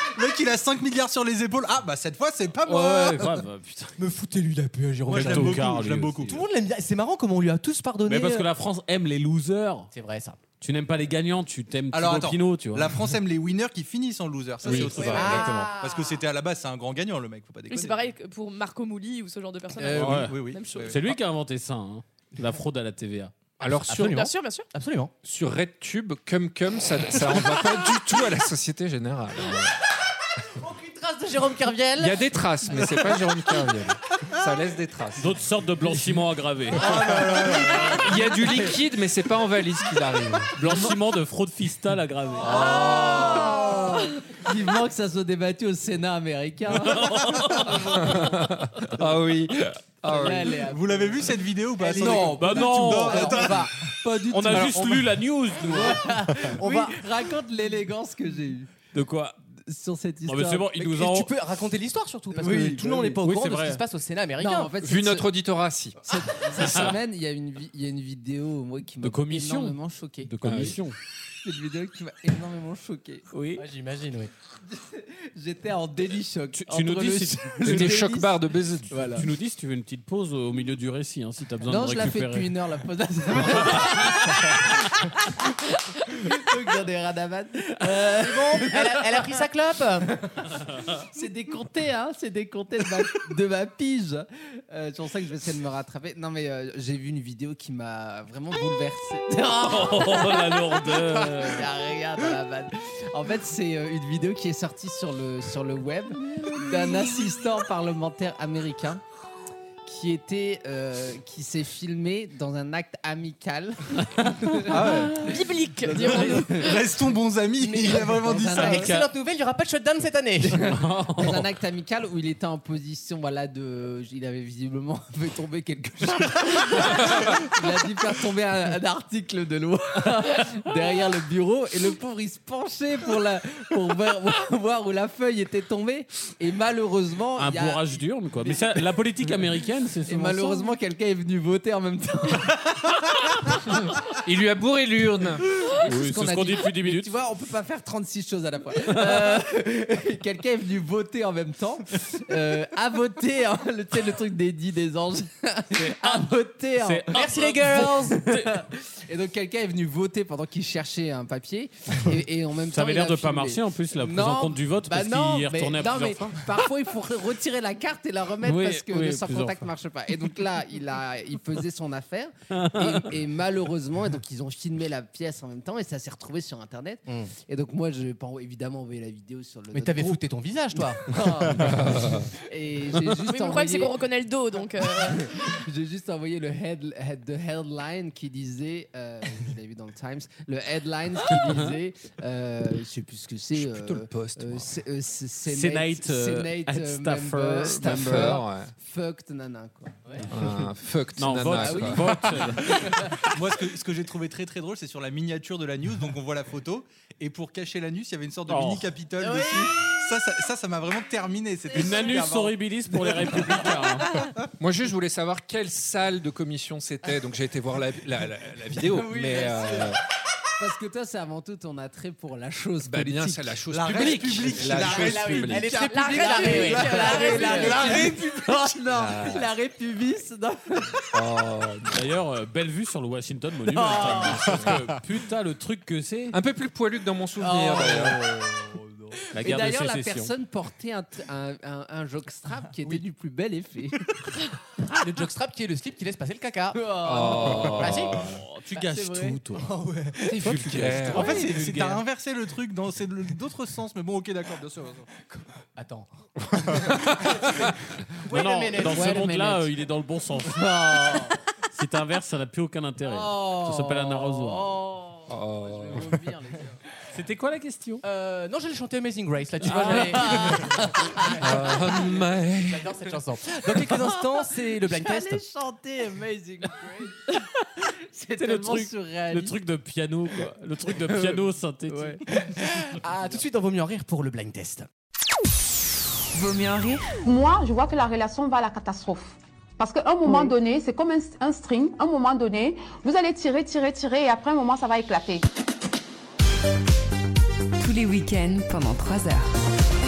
Le mec il a 5 milliards sur les épaules, ah bah cette fois c'est pas Ouais, moi ouais, grave, putain. Me foutez-lui la paix, Jérôme. Moi je Quel l'aime tocard, beaucoup, je lui l'aime aussi. beaucoup. Tout le monde l'aime bien. C'est marrant comme on lui a tous pardonné. euh, Mais parce que la France aime les losers. C'est vrai ça. Tu n'aimes pas les gagnants, tu t'aimes Alors Thibaut attends, Pinot, tu vois. la France aime les winners qui finissent en loser, ça Oui, c'est autre c'est chose. Ah. ça, exactement. Parce que c'était à la base, c'est un grand gagnant le mec, faut pas Oui, déconner. c'est pareil que pour Marco Mouli ou ce genre de personne. Euh, Ouais. Oui, oui, Même chose. oui. C'est lui qui a inventé ça, hein, la fraude à la TVA. Alors, sur, Absolument. Bien sûr, bien sûr. Absolument. sur RedTube, cum cum, ça, ça en va pas du tout à la Société Générale. hein. Aucune trace de Jérôme Kerviel. Il y a des traces, mais c'est pas Jérôme Carviel. Ça laisse des traces. D'autres sortes de blanchiment aggravé. Il y a du liquide, mais c'est pas en valise qu'il arrive. blanchiment de fraude fiscale aggravée. Vivement que ça soit débattu au Sénat américain. Ah oui. Ah oui. Elle est- Vous l'avez vu cette vidéo ou pas elle est- Attendez. bah non. Non, Alors, attends. on va- Pas du On tout. a Alors, juste on- lu la news, nous. On oui, va. Raconte l'élégance que j'ai eue De quoi sur cette Non histoire. mais c'est bon, ils nous Et en... Tu peux raconter l'histoire surtout parce Oui, que tout le monde oui. n'est pas au Oui, courant c'est de ce vrai. qui se passe au Sénat Non, américain. en fait, Vu cette- notre auditorat, si. Cette, cette semaine, il y, a une vi- il y a une vidéo moi, qui m'a De commission. énormément choqué. Ah De commission. Cette vidéo qui m'a énormément choqué. Ah Oui. Ouais, J'imagine, oui. J'étais en délit choc. Tu- tu nous entre dis le- si- le C'était délit- choc barre de baiser. Voilà. Tu nous dis si tu veux une petite pause au milieu du récit, hein, si t'as besoin Non, de je la fais récupérer. depuis une heure la pause. dans des radavans. Euh, Elle a, elle a pris sa clope c'est décompté, hein, c'est décompté de ma, de ma pige. Euh, c'est pour ça que je vais essayer de me rattraper. Non, mais euh, j'ai vu une vidéo qui m'a vraiment bouleversé. Oh la lourdeur Il y a rien dans la vanne. En fait, c'est euh, une vidéo qui est sortie sur le, sur le web d'un assistant parlementaire américain qui était euh, qui s'est filmé dans un acte amical biblique dirons-nous. Restons bons amis. Il a vraiment Dans dit un ça. acte- Excellente nouvelle, il n'y aura pas de shutdown cette année. dans un acte amical où il était en position voilà de il avait visiblement fait tomber quelque chose il a dû faire tomber un, un article de loi derrière le bureau et le pauvre il se penchait pour la pour voir, voir où la feuille était tombée et malheureusement Un il y a- bourrage d'urne, quoi. Mais ça, la politique américaine, c'est et souvent ça. malheureusement quelqu'un est venu voter en même temps Il lui a bourré l'urne. C'est ce qu'on a dit. dix Mais Tu vois, on peut pas faire 36 choses à la fois. Euh, Quelqu'un est venu voter en même temps. Euh, à voter, hein, le, tu sais, le truc des dix des anges. à voter. hein. c'est Merci un- les girls. Et donc quelqu'un est venu voter pendant qu'il cherchait un papier. Et, et en même Ça temps, avait il l'air a de pas filmé. marcher en plus, la prise Non, en compte du vote, bah parce non, qu'il y est mais- retourné à non, plusieurs mais fois. Parfois, il faut retirer la carte et la remettre Oui, parce que oui, le sans plusieurs contact fois. marche pas. Et donc là, il, a, il faisait son affaire. Et, et malheureusement, et donc ils ont filmé la pièce en même temps et ça s'est retrouvé sur Internet. Mm. Et donc moi, je vais pas évidemment envoyer la vidéo sur le. Mais notre t'avais groupe. Oh, fouté ton visage, toi. et j'ai Oui, juste mais le problème, envoyé- c'est qu'on reconnaît le dos, donc. euh, j'ai juste envoyé le head, head- the headline qui disait, euh, je l'ai vu dans le Times, le headline qui disait, euh, je sais plus ce que c'est. euh, plutôt le poste, euh, moi. c'est- euh, c'est- Senate, Senate, euh, Senate, ad euh, staffer, member, staffer, member, ouais. fucked nana quoi. Ouais. Ah, fucked Non, nana, vote, quoi. Moi, ce que, ce que j'ai trouvé très très drôle, c'est sur la miniature de la news, donc on voit la photo, et pour cacher l'anus, il y avait une sorte de Oh. mini capitole dessus. Ça, ça, ça, ça m'a vraiment terminé. C'était Une super anus marrant. horribilis pour les républicains. hein. Moi, juste, je voulais savoir quelle salle de commission c'était, donc j'ai été voir la, la- la- la vidéo. Oui, mais bien sûr. euh, Parce que toi, c'est avant tout ton attrait pour la chose bah, politique. bien, c'est la chose La publique. République. La, La chose République. publique. Elle est très La publique, la ré- République. La la- la- la- République. Oh Ah. non, la République. non. Oh. D'ailleurs, euh, belle vue sur le Washington Monument. hein, parce que, putain, le truc que c'est. Un peu plus poilu que dans mon souvenir. Oh. d'ailleurs. La Et guerre de d'ailleurs, la sécession. personne portait un, t- un, un, un jockstrap qui était du plus bel effet. Ah, Le jockstrap qui est le slip qui laisse passer le caca. Oh. Ah, si. Oh, tu gâches Bah, c'est vrai. Oh, tout, toi. Ah ouais. C'est vulgaire. En fait, c'est- c'est- vulgaire. t'as inversé le truc dans c'est le- d'autres sens, mais bon, ok, d'accord, bien sûr. bien sûr. Attends. Non, non, minute, dans wait a ce monde-là, minute. euh, il est dans le bon sens. Oh. Si t'inverses, ça n'a plus aucun intérêt. Oh. Ça s'appelle un arrosoir. Oh. Oh. Je vais vomir, les gars. C'était quoi la question Euh, non, j'allais chanter Amazing Grace. Là, tu vois, j'allais- Ah, mais- j'adore cette chanson. Dans quelques instants, c'est le blind test. J'allais chanter Amazing Grace. C'est le tellement truc- Le surréaliste. truc de piano, quoi. Le truc de piano synthétique. Ouais. Ah, tout de suite dans Vaut mieux en rire pour le blind test. Vaut mieux en rire Moi, je vois que la relation va à la catastrophe. Parce qu'à un moment donné, c'est comme un, un string. À un moment donné, vous allez tirer, tirer, tirer, et après un moment, ça va éclater. tous les week-ends pendant 3 heures.